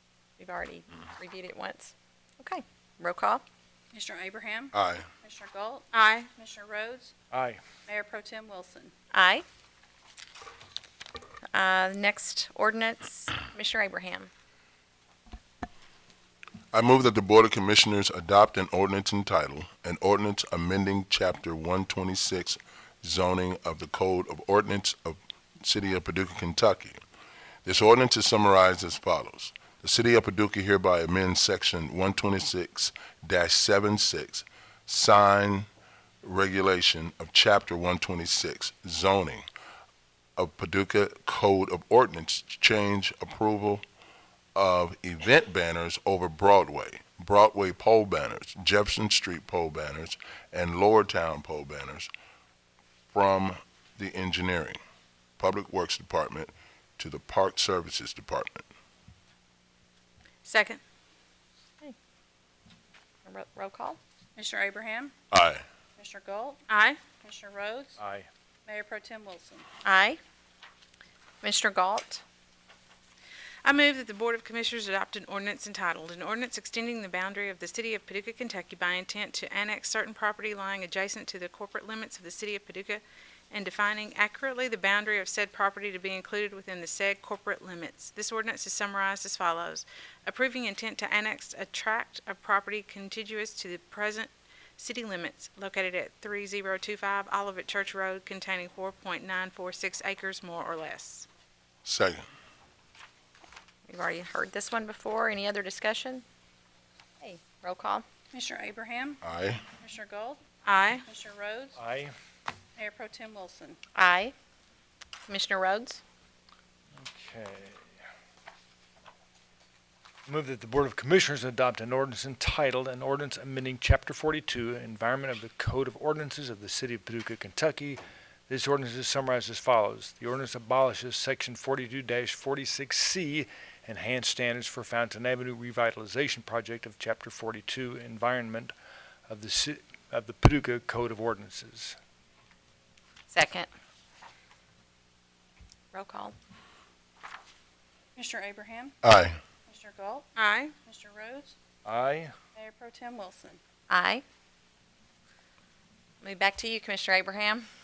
We've already reviewed it once. Okay, roll call. Commissioner Abraham? Aye. Commissioner Galt? Aye. Commissioner Rhodes? Aye. Mayor Pro Tem Wilson? Aye. Uh, Next ordinance, Commissioner Abraham. I move that the Board of Commissioners adopt an ordinance entitled, an ordinance amending Chapter 126 zoning of the Code of Ordinance of City of Paducah, Kentucky. This ordinance is summarized as follows. The City of Paducah hereby amends Section 126-76 sign regulation of Chapter 126 zoning of Paducah Code of Ordinance to change approval of event banners over Broadway, Broadway pole banners, Jefferson Street pole banners, and Lower Town pole banners from the engineering, Public Works Department to the Park Services Department. Second. Ro- Roll call. Commissioner Abraham? Aye. Commissioner Galt? Aye. Commissioner Rhodes? Aye. Mayor Pro Tem Wilson? Aye. Commissioner Galt. I move that the Board of Commissioners adopt an ordinance entitled, an ordinance extending the boundary of the city of Paducah, Kentucky by intent to annex certain property lying adjacent to the corporate limits of the city of Paducah and defining accurately the boundary of said property to be included within the said corporate limits. This ordinance is summarized as follows. Approving intent to annex a tract of property contiguous to the present city limits located at three zero two five Olivet Church Road containing four point nine four six acres more or less. Second. We've already heard this one before. Any other discussion? Hey, roll call. Commissioner Abraham? Aye. Commissioner Galt? Aye. Commissioner Rhodes? Aye. Mayor Pro Tem Wilson? Aye. Commissioner Rhodes. Okay. Move that the Board of Commissioners adopt an ordinance entitled, an ordinance amending Chapter 42, Environment of the Code of Ordinances of the City of Paducah, Kentucky. This ordinance is summarized as follows. The ordinance abolishes Section 42-46C, Enhanced Standards for Fountain Avenue Revitalization Project of Chapter 42, Environment of the, Ci- of the Paducah Code of Ordinances. Second. Roll call. Commissioner Abraham? Aye. Commissioner Galt? Aye. Commissioner Rhodes? Aye. Mayor Pro Tem Wilson? Aye. Move back to you, Commissioner Abraham.